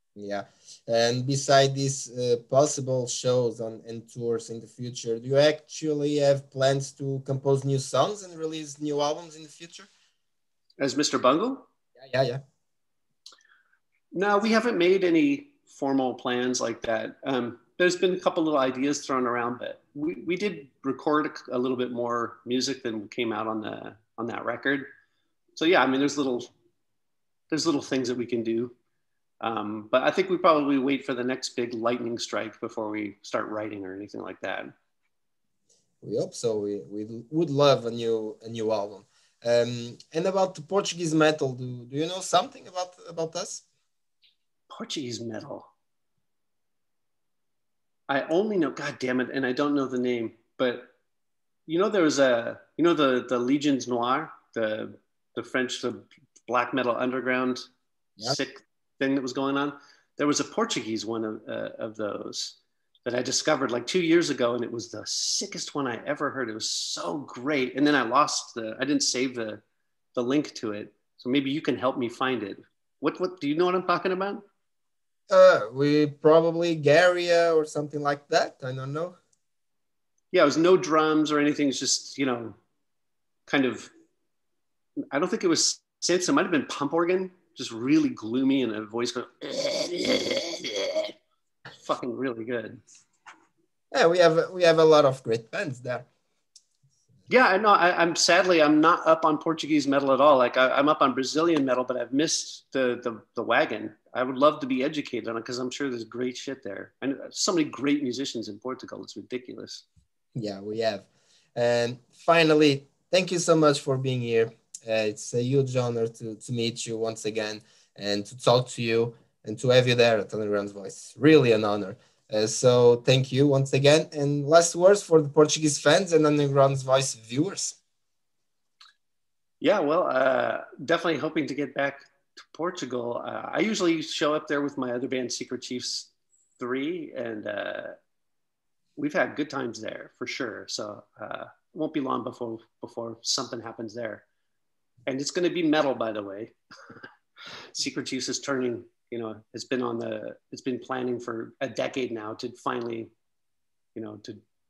Yeah, and beside these uh, possible shows on and tours in the future, do you actually have plans to compose new songs and release new albums in the future? As Mr. Bungle? Yeah, yeah, yeah. No, we haven't made any formal plans like that. Um, there's been a couple little ideas thrown around, but we, we did record a, a little bit more music than came out on the on that record. So yeah, I mean, there's little there's little things that we can do um, but I think we probably wait for the next big lightning strike before we start writing or anything like that. We hope so. We, we would love a new a new album. Um, and about the Portuguese metal, do, do you know something about about us? Portuguese metal. I only know, God damn it, and I don't know the name, but you know there was a, you know the the Legions Noir, the the French the black metal underground yep. sick thing that was going on. There was a Portuguese one of, uh, of those that I discovered like two years ago, and it was the sickest one I ever heard. It was so great, and then I lost the. I didn't save the the link to it, so maybe you can help me find it. What what do you know what I'm talking about? Uh, we probably Garia or something like that. I don't know. Yeah, it was no drums or anything. It's just you know, kind of. I don't think it was synths. It might have been pump organ, just really gloomy and a voice going. fucking really good. Yeah, we have we have a lot of great bands there. Yeah, I know. I, am sadly I'm not up on Portuguese metal at all. Like I, am up on Brazilian metal, but I've missed the the, the wagon. I would love to be educated on it because I'm sure there's great shit there. And so many great musicians in Portugal. It's ridiculous. Yeah, we have. And finally, thank you so much for being here. Uh, it's a huge honor to, to meet you once again and to talk to you and to have you there at Underground's Voice. Really an honor. Uh, so thank you once again. And last words for the Portuguese fans and Underground's Voice viewers. Yeah, well, uh, definitely hoping to get back to Portugal. Uh, I usually show up there with my other band, Secret Chiefs 3, and uh, we've had good times there for sure. So uh, it won't be long before before something happens there. And it's going to be metal, by the way. Secret Chiefs is turning you know it's been on the it's been planning for a decade now to finally you know to